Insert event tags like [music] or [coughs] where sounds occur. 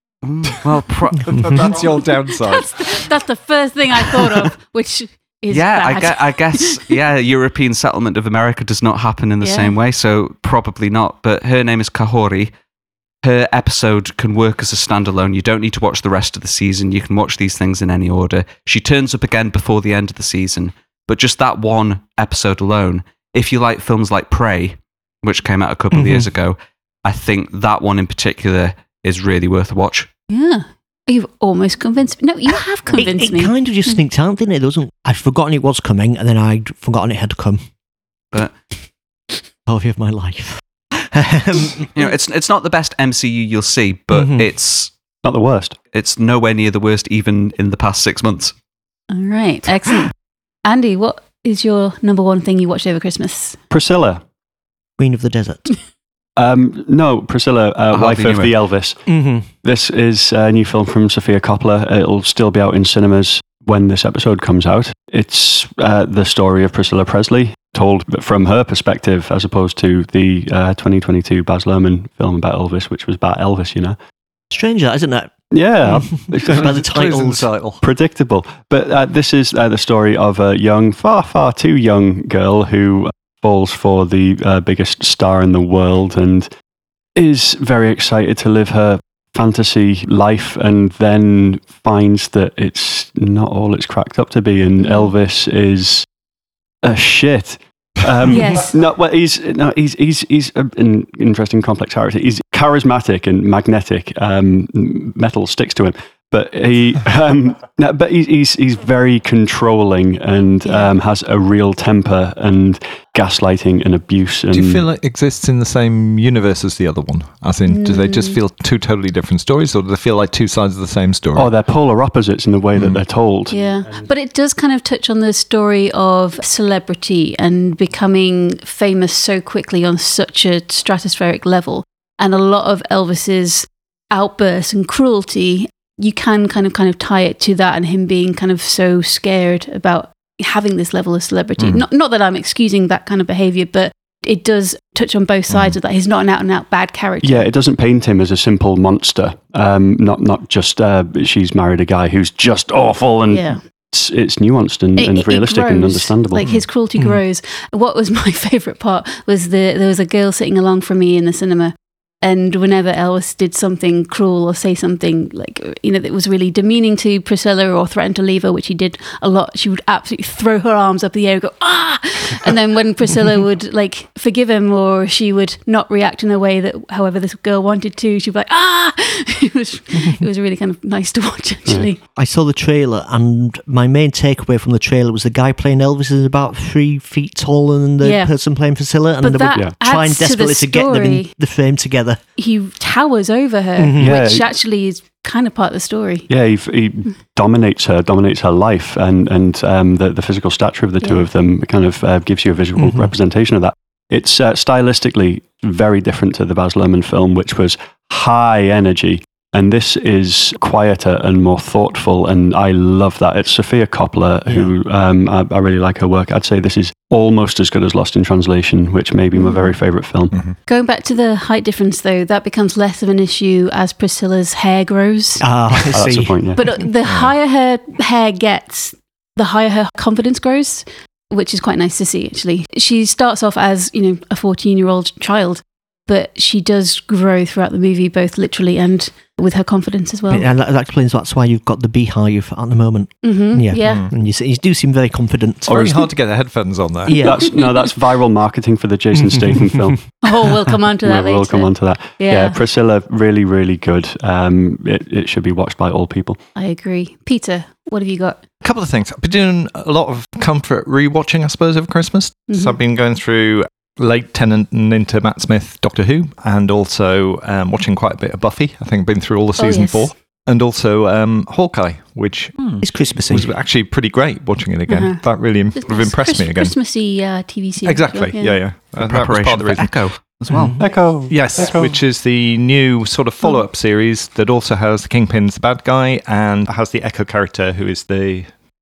Mm, Well, pro- That's your [laughs] downside. That's the, that's the first thing I thought of, which [laughs] is yeah, bad. I, gue- I [laughs] guess. Yeah, European settlement of America does not happen in the Yeah. same way, so probably not. But her name is Kahori. Her episode can work as a standalone. You don't need to watch the rest of the season. You can watch these things in any order. She turns up again before the end of the season, but just that one episode alone. If you like films like Prey, which came out a couple of Mm-hmm. Mhm. years ago, I think that one in particular is really worth a watch. Yeah. You've almost convinced me. No, you have It, [laughs] convinced it me. Hmm. kind of just sneaked out, didn't it? Doesn't I'd forgotten it was coming, and then I'd forgotten it had come. [laughs] But Story of my life. Um, [laughs] you know, Mm. it's it's not the best MCU you'll see, but Mm-hmm. Mhm. it's Not the worst. it's nowhere near the worst even in the past six months. All right. [coughs] Excellent. Andy, what is your number one thing you watched over Christmas? Priscilla. Queen of the Desert. Um, no, Priscilla, uh, hardly wife of knew the it. Elvis. Mm-hmm. This is a new film from Sophia Coppola. It'll still be out in cinemas when this episode comes out. It's uh, the story of Priscilla Presley, told from her perspective, as opposed to the uh, 2022 Baz Luhrmann film about Elvis, which was about Elvis, you know? Strange, that isn't it? [laughs] Yeah, By the Clues in the titles. title. predictable. But uh, this is uh, the story of a young, far, far too young girl who uh, falls for the uh, biggest star in the world and is very excited to live her fantasy life and then finds that it's not all it's cracked up to be and Elvis is a shit. Um, Yes. No, well, he's no, he's he's he's a- an interesting, complex character. He's charismatic and magnetic. Um, metal sticks to him, but [laughs] he, um, no, but he's, he's he's very controlling and um, has a real temper and gaslighting and abuse. And Do Um, you feel it exists in the same universe as the other one? As in, do they just feel two totally different stories, or do they feel like two sides of the same story? oh, they're polar opposites in the way that they're told. Hmm. Yeah. But it does kind of touch on the story of celebrity and becoming famous so quickly on such a stratospheric level. And a lot of Elvis's outbursts and cruelty, you can kind of kind of tie it to that and him being kind of so scared about having this level of celebrity. Not not that I'm excusing that kind of behavior, but it does touch on both sides of that. He's not an out and out bad character. Yeah, it doesn't paint him as a simple monster. Um, not not just uh, she's married a guy who's just awful and Yeah. it's, it's nuanced and, It- and it- it realistic and grows, understandable. Mm. Like his cruelty grows. What was [laughs] my favorite part was the there was a girl sitting along from me in the cinema, and whenever Elvis did something cruel or say something like you know that was really demeaning to Priscilla or threatened to leave her, which he did a lot, she would absolutely throw her arms up in the air and go ah, and then [laughs] when Priscilla would like forgive him or she would not react in a way that however this girl wanted to, she'd be like ah. [laughs] It was it was really kind of nice to watch actually. I saw the trailer, and my main takeaway from the trailer was the guy playing Elvis is about three feet taller than the Yeah. person playing Priscilla, and But they that were Yeah. trying adds to the desperately to, get them in story. the [laughs] frame together. he towers over her, Yeah, which he- actually is kind of part of the story. Yeah, he, he dominates her, dominates her life, and and um, the the physical stature of the two Yeah. of them kind of uh, gives you a visual Mm-hmm. representation of that. It's uh, stylistically very different to the Baz Luhrmann film, which was high energy, and this is quieter and more thoughtful. And I love that. It's Sophia Coppola, who um, I, I really like her work. I'd say this is almost as good as Lost in Translation, which may be my Mm. very favorite film. Mm-hmm. Going back to the height difference, though, that becomes less of an issue as Priscilla's hair grows. Ah, I Oh, that's see. the point. Yeah. But uh, the higher her hair gets, the higher her confidence grows, which is quite nice to see, actually. She starts off as, you know, a 14 year old child, but she does grow throughout the movie, both literally and with her confidence as well. And that, that explains that's why you've got the beehive at the moment. hmm Yeah. yeah. Mm. And you, s- you do seem very confident. it's very hard to get the headphones on there. yeah. That's, no, that's viral marketing for the [laughs] Jason Statham [laughs] film. Oh, we'll [laughs] come on to that we'll, later. we'll come on to that. Yeah. Yeah. Priscilla, really, really good. Um, it, it should be watched by all people. I agree. Peter, what have you got? A couple of things. I've been doing a lot of comfort rewatching, I suppose, over Christmas. Mm-hmm. So I've been going through late Tennant and into Matt Smith, Doctor Who, and also um, watching quite a bit of Buffy. I think I've been through all of Oh, season yes. Hmm. four. And also um, Hawkeye, which It's Christmassy. was actually pretty great watching it again. Uh-huh. That really im- It's sort of impressed Christ- me again. Christmassy uh, TV series. Exactly. Yeah, yeah. Uh, that was part Preparation of the for reason. Echo as well. Mm. Echo. Yes, which is the new sort of follow Mm-hmm. up series that also has the Kingpin's the bad guy and has the Echo character who is the